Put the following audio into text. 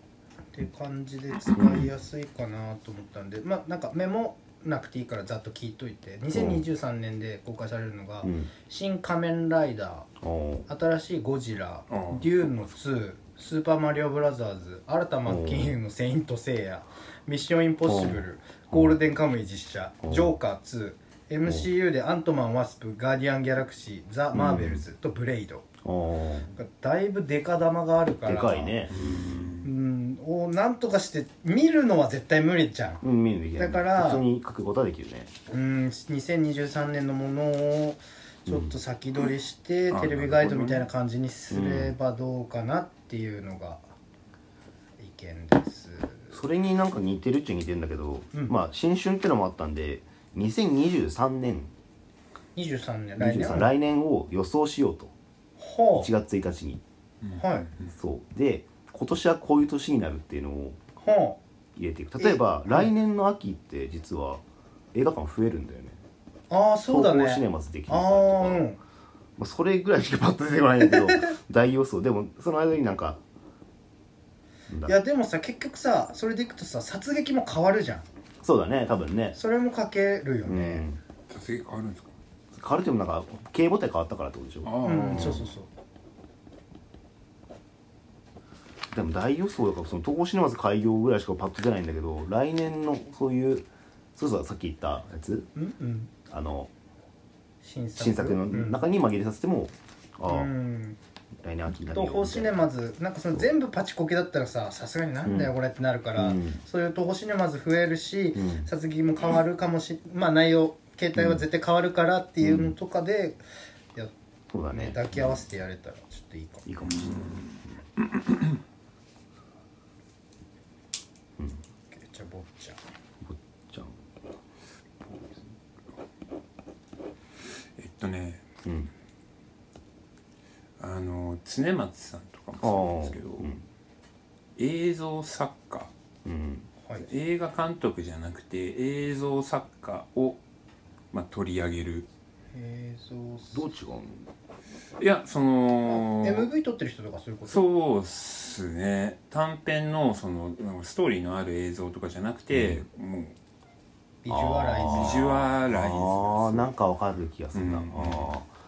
て感じで使いやすいかなと思ったんでまあなんかメモなくていいからざっと聞いといて2023年で公開されるのがうん「新仮面ライダおーー」新しい「ゴジラ」う「んデューンの2」「スーパーマリオブラザーズ」「新田真剣佑のセイント・セイヤ」「ミッション・インポッシブル」「ゴールデン・カムイ実写」う「んジョーカー2」MCU でアントマン・ワスプ、ガーディアン・ギャラクシー、ザ・マーベルズとブレイド。おーだいぶデカ玉があるから。でかいねうん、をなんとかして見るのは絶対無理じゃんうん見るできないだから普通に書くことはできるねうん2023年のものをちょっと先取りして、うんテレビガイドみたいな感じにすればどうかなっていうのが意見です、それになんか似てるっちゃ似てるんだけど、うんまあ新春ってのもあったんで2023年23年来年23来年を予想しようとほ1月1日にうんうはいそうで今年はこういう年になるっていうのをほ入れていく例えば来年の秋って実は映画館増えるんだよねうああそうだ東宝シネねマズできるあからあとかーうんまあ、それぐらいしかパッと出てこないんだけど 大予想でもその間になんかなんだいやでもさ結局さそれでいくとさ殺撃も変わるじゃんそうだね多分ねそれもかけるようねん座席変わるんですか変わるってもなんか経営母体変わったからってことでしょあうん、ーそうそうそうでも大予想だからその東宝シネマズ開業ぐらいしかパッと出ないんだけど来年のそういうそうそうさっき言ったやつうんうんあの新作新作の中に紛れさせても、うああ、ん来年秋になるよ東宝シネマズなんかその全部パチコケだったらささすがになんだようんこれってなるから、うんそういう東宝シネマズ増えるしうん殺撃、も変わるかもしまあ内容携帯は絶対変わるからっていうのとかで、やっそうだねね抱き合わせてやれたらちょっといいかもいいかもしれない、じゃあ坊ちゃんぼっちゃんえっとねうんあの常松さんとかあもあそうなんですけど、うん映像作家うんはい映画監督じゃなくて映像作家を、まあ、取り上げる映像どう違うのいやその MV 撮ってる人とかそういうことそうっすね短編のそのなんかストーリーのある映像とかじゃなくて、もうビジュアライあービズジュアライズああなんかわかる気がするな、うんああ